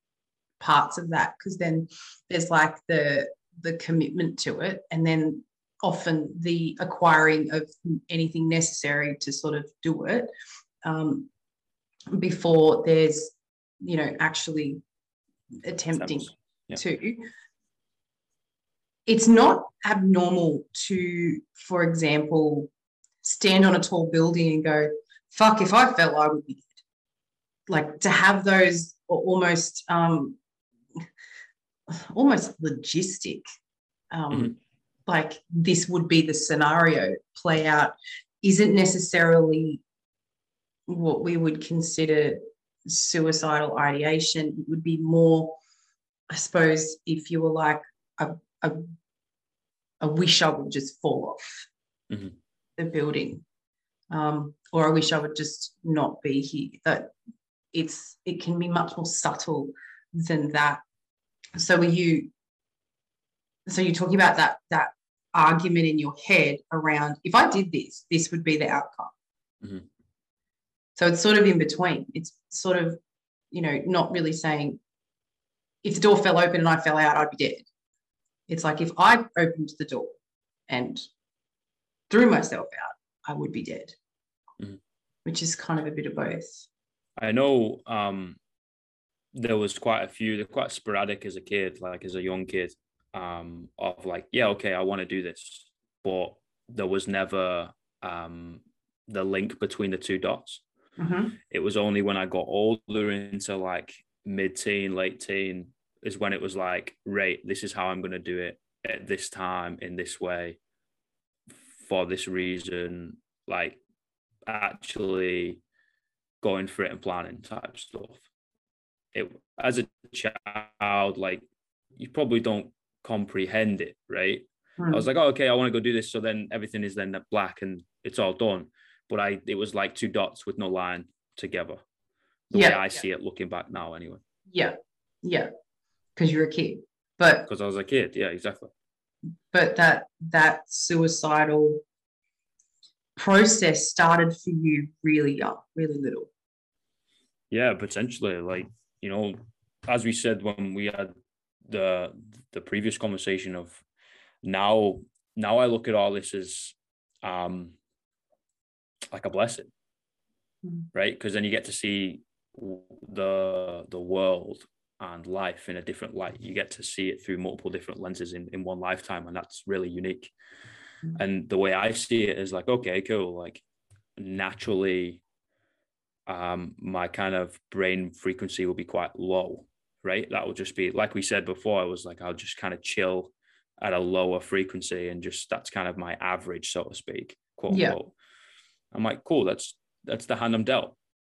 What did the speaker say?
parts of that because then there's like the the commitment to it and then often the acquiring of anything necessary to sort of do it um, before there's you know actually attempting Yeah. to it's not abnormal to for example stand on a tall building and go fuck if i fell i would be like to have those almost um almost logistic um Mhm. like this would be the scenario play out isn't necessarily what we would consider suicidal ideation it would be more i suppose if you were like a, a, I wish I would just fall off Mhm. the building, um, or I wish I would just not be here. That it's it can be much more subtle than that. So, are you? So you're talking about that that argument in your head around if I did this, this would be the outcome. Mhm. So it's sort of in between. It's sort of, you know, not really saying if the door fell open and I fell out, I'd be dead. It's like if I opened the door and threw myself out, I would be dead, Mhm. which is kind of a bit of both. I know um, there was quite a few. They're quite sporadic as a kid, like as a young kid, um, of like, yeah, okay, I want to do this, but there was never um, the link between the two dots. Mhm. It was only when I got older into like mid-teen, late teen, is when it was like, right, this is how I'm going to do it at this time in this way for this reason. Like, actually going for it and planning type stuff. It as a child, like you probably don't comprehend it, right? I was hmm. like, oh, okay, I want to go do this. So then everything is then black and it's all done. But I, it was like two dots with no line together. The way Yeah. I see it looking back now, anyway, yeah, yeah, because you're a kid, but because I was a kid. Yeah, exactly. but that that suicidal process started for you really young, really little. Yeah, potentially. Like you know, as we said when we had the the previous conversation of now now I look at all this as um like a blessing, Mm. right? Because then you get to see the the world and life in a different light. You get to see it through multiple different lenses in in one lifetime, and that's really unique. Mm. And the way I see it is like, okay, cool, like naturally um, my kind of brain frequency will be quite low, right? That will just be like we said before. I was like, I'll just kind of chill at a lower frequency, and just that's kind of my average, so to speak, quote Yeah. unquote. I'm like, cool. That's that's the hand I'm dealt.